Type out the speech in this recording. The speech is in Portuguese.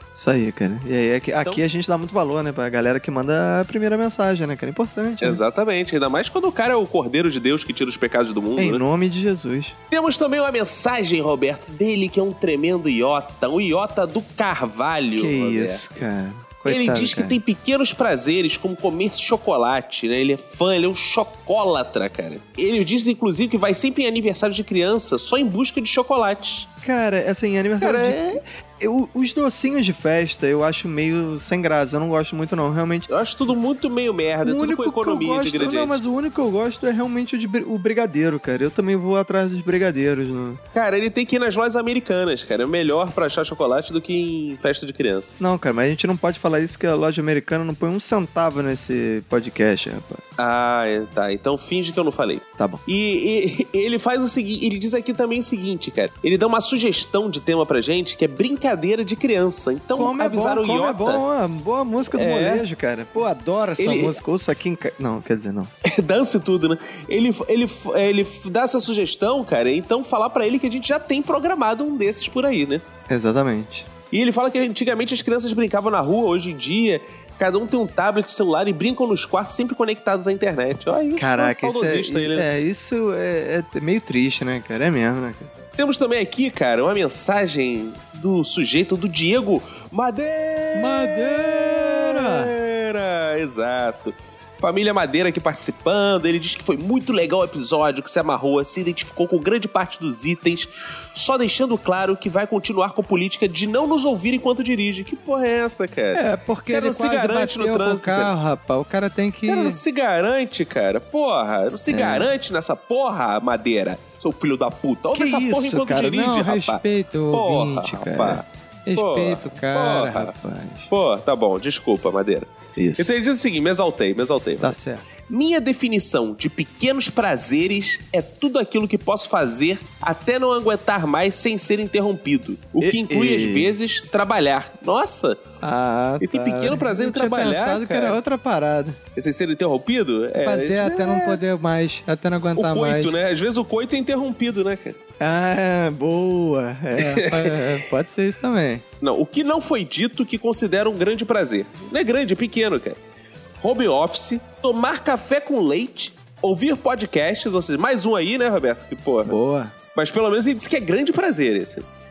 Isso aí, cara. E aí, aqui, aqui Então- a gente dá muito valor, né, pra galera que manda a primeira mensagem, né, cara? Importante. né? Exatamente. Ainda mais quando o cara é o cordeiro de Deus que tira os pecados do mundo, Em né? nome de Jesus. Temos também uma mensagem, Roberto, dele que é um tremendo iota, um iota do Carvalho. Que Roberto. isso, cara. ele Coitado, diz que cara. tem pequenos prazeres, como comer chocolate, né? Ele é fã, ele é um chocólatra, cara. Ele diz, inclusive, que vai sempre em aniversário de criança só em busca de chocolate. Cara, assim, aniversário Cara, de... Eu- os docinhos de festa eu acho meio sem graça, eu não gosto muito não, realmente. Eu acho tudo muito meio merda, é tudo com economia que eu de gosto, ingredientes. não, mas o único que eu gosto é realmente o, de bri- o brigadeiro, cara. Eu também vou atrás dos brigadeiros, né? Cara, ele tem que ir nas lojas americanas, cara. É melhor pra achar chocolate do que em festa de criança. Não, cara, mas a gente não pode falar isso que a loja americana não põe um centavo nesse podcast, rapaz. Ah, é, tá. Então finge que eu não falei. Tá bom. E, e- ele faz o seguinte, ele diz aqui também o seguinte, cara. Ele dá uma sugestão de tema pra gente que é brincadeira de criança. Então Como é bom, avisaram o como Iota. é bom, a boa música do É. molejo, cara. Pô, adoro essa Ele- música, ouço aqui em ca... Não, quer dizer, não. dança e tudo, né? Ele, ele, ele dá essa sugestão, cara, então falar pra ele que a gente já tem programado um desses por aí, né? Exatamente. E ele fala que é antigamente as crianças brincavam na rua, hoje em dia cada um tem um tablet, celular e brincam nos quartos sempre conectados à internet. Olha aí, Caraca, um isso é, saudosista ele, né? é, isso é, é meio triste, né, cara? É mesmo, né, cara? Temos também aqui, cara, uma mensagem do sujeito do Diego Madeira. Madeira, exato. Família Madeira aqui participando. Ele diz que foi muito legal o episódio, que se amarrou, se identificou com grande parte dos itens, só deixando claro que vai continuar com a política de não nos ouvir enquanto dirige. Que porra é essa, cara? É, porque Cara, ele não se quase garante um no bateu com o trânsito, um carro, rapaz. O cara tem que... Cara, não se garante, cara. Porra, não se É. garante nessa porra, Madeira. Seu filho da puta. Ouve que essa porra isso, enquanto cara? dirige, não, rapaz. respeita o Porra, ouvinte, cara. rapaz. Respeita o cara, porra. rapaz. Pô, tá bom, desculpa, Madeira. Isso. Eu tenho que dizer o seguinte, me exaltei, me exaltei. Tá certo. Minha definição de pequenos prazeres é tudo aquilo que posso fazer até não aguentar mais sem ser interrompido. O que E- inclui, e- às vezes, trabalhar. Nossa, Ah, Ele tem tá. pequeno prazer em Eu tinha trabalhar, pensado que cara. era outra parada. sem ser interrompido? É, Fazer às até vezes- não poder mais, até não O aguentar coito, tá mais. né? Às vezes o coito é interrompido, né, cara? Ah, boa. É, pa- é, pode ser isso também. Não, o que não foi dito que considero um grande prazer. Não é grande, é pequeno, cara. Home office, tomar café com leite, ouvir podcasts, ou seja, mais um aí, né, Roberto? Que porra. Boa. Mas pelo menos ele disse que é grande prazer esse.